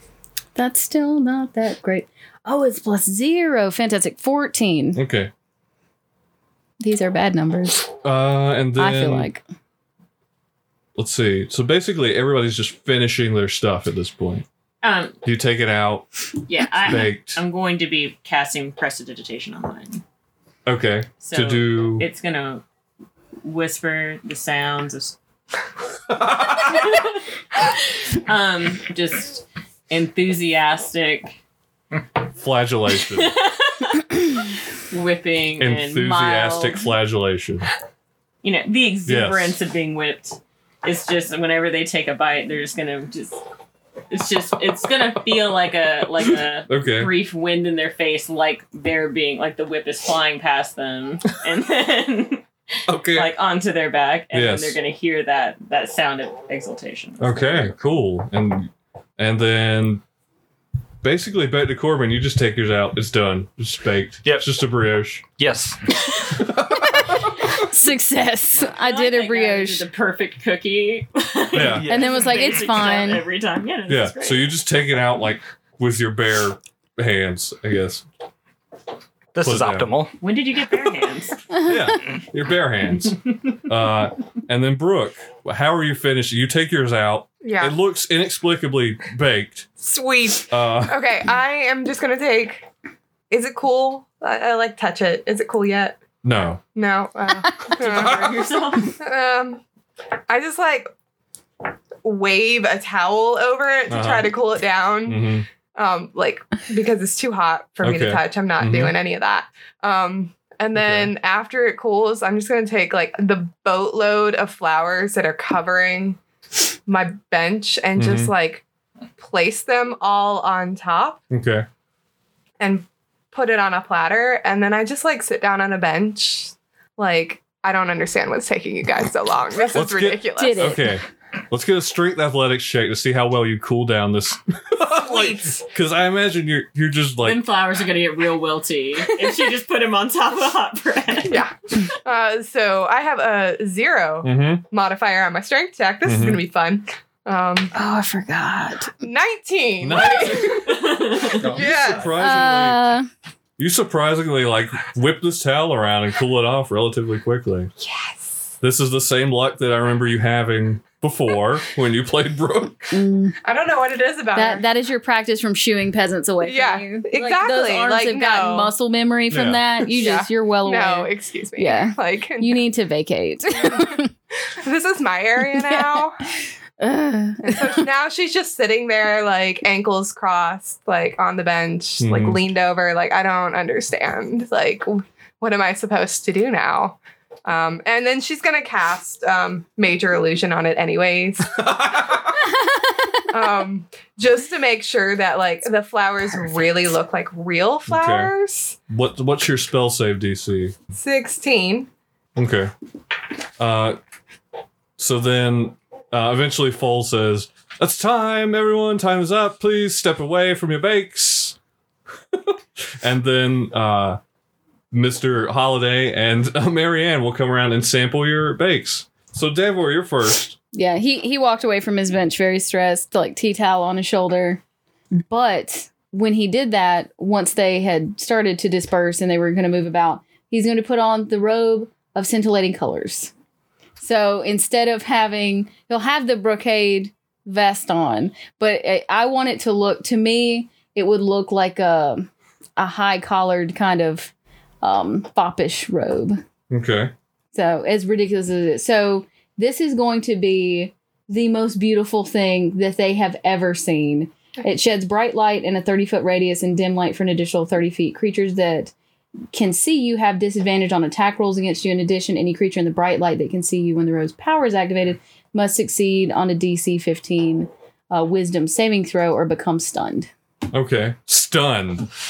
That's still not that great. Oh, it's plus zero. Fantastic. 14. Okay. These are bad numbers, Uh, and then I feel like. let's see. So basically, everybody's just finishing their stuff at this point. Um, You take it out, yeah, Uh-huh. I, Um, baked. I'm going to be casting prestidigitation on mine. Okay. So to do. it's gonna whisper the sounds of s- um just enthusiastic flagellation. whipping and Enthusiastic mild, flagellation. you know the exuberance of being whipped it's just whenever they take a bite they're just gonna just it's just it's gonna feel like a like a Okay. brief wind in their face like they're being like the whip is flying past them and then Okay. like onto their back and Yes. then they're gonna hear that that sound of exultation Okay, cool. And and then basically back to Corbin, you just take yours out. It's done. It's baked. Yep. It's just a brioche. Yes. Success. I did Oh like that guy who did a brioche. the perfect cookie. Yeah. And then was like, Basic it's stuff fine. every time. Yeah, no, Yeah. this is So great. you just take it out like with your bare hands, I guess. This Put is it down. optimal. when did you get bare hands? Yeah. your bare hands. Uh, and then Brooke, how are you finishing? You take yours out. It Yeah. looks inexplicably baked. Sweet. Uh, Okay, I am just gonna take. Is it cool? I, I like touch it. Is it cool yet? no. No. Uh, Burn yourself. um, I just like wave a towel over it to Uh-huh. try to cool Mm-hmm. it down. hmm um like because it's too hot for me Okay. to touch i'm not Mhm. doing any of that um and then after it cools i'm just going to take like the boatload of flowers that are covering my bench and Mm-hmm. just like place them all on top Okay. and put it on a platter and then i just like sit down on a bench like i don't understand what's taking you guys so long Let's this is get- ridiculous Did it. Okay. Let's get a strength athletics check to see how well you cool down this. like, because I imagine you're you're just like Then flowers are gonna get real wilty if she just put him on top of hot bread. yeah uh, so i have a zero Mm-hmm. modifier on my strength check. This is Mhm. going to be fun. Um, Oh, I forgot. 19. Yes. Surprisingly, Uh, you surprisingly like whip this towel around and cool it off relatively quickly. Yes. This is the same luck that I remember you having before when you played Brooke. mm, I don't know what it is about that her. that is your practice from shooing peasants away Yeah, from you. Like, those exactly. arms Like, have gotten no. muscle memory from that. You Yeah. just you're well no, aware. excuse me. Yeah. Like, You need to vacate. this is my area now. Ugh. And so now she's just sitting there, like, ankles crossed, like, on the bench, like, Mhm. leaned over. Like, I don't understand. Like, w- what am I supposed to do now? Um, and then she's going to cast um, Major Illusion on it, anyways. um, just to make sure that like the flowers really look like real flowers. What what's your spell save DC? Sixteen. Okay. Uh, so then uh, eventually Foal says, "That's time, everyone. Time is up. Please step away from your bakes." and then uh, Mr. Holiday and uh, Marianne will come around and sample your bakes. So Davor, you're first. Yeah, he he walked away from his bench very stressed, like tea towel on his shoulder. But when he did that, once they had started to disperse and they were going to move about, he's going to put on the robe of scintillating colors. So instead of having, he'll have the brocade vest on, but I, I want it to look to me, it would look like a a high collared kind of um, foppish robe. Okay. So as ridiculous as it is. So this is going to be the most beautiful thing that they have ever seen. It sheds bright light in a 30 foot radius and dim light for an additional 30 feet. Creatures that can see you have disadvantage on attack rolls against you. In addition, any creature in the bright light that can see you when the robe's power is activated must succeed on a DC 15 uh, wisdom saving throw or become stunned. Okay. Stunned.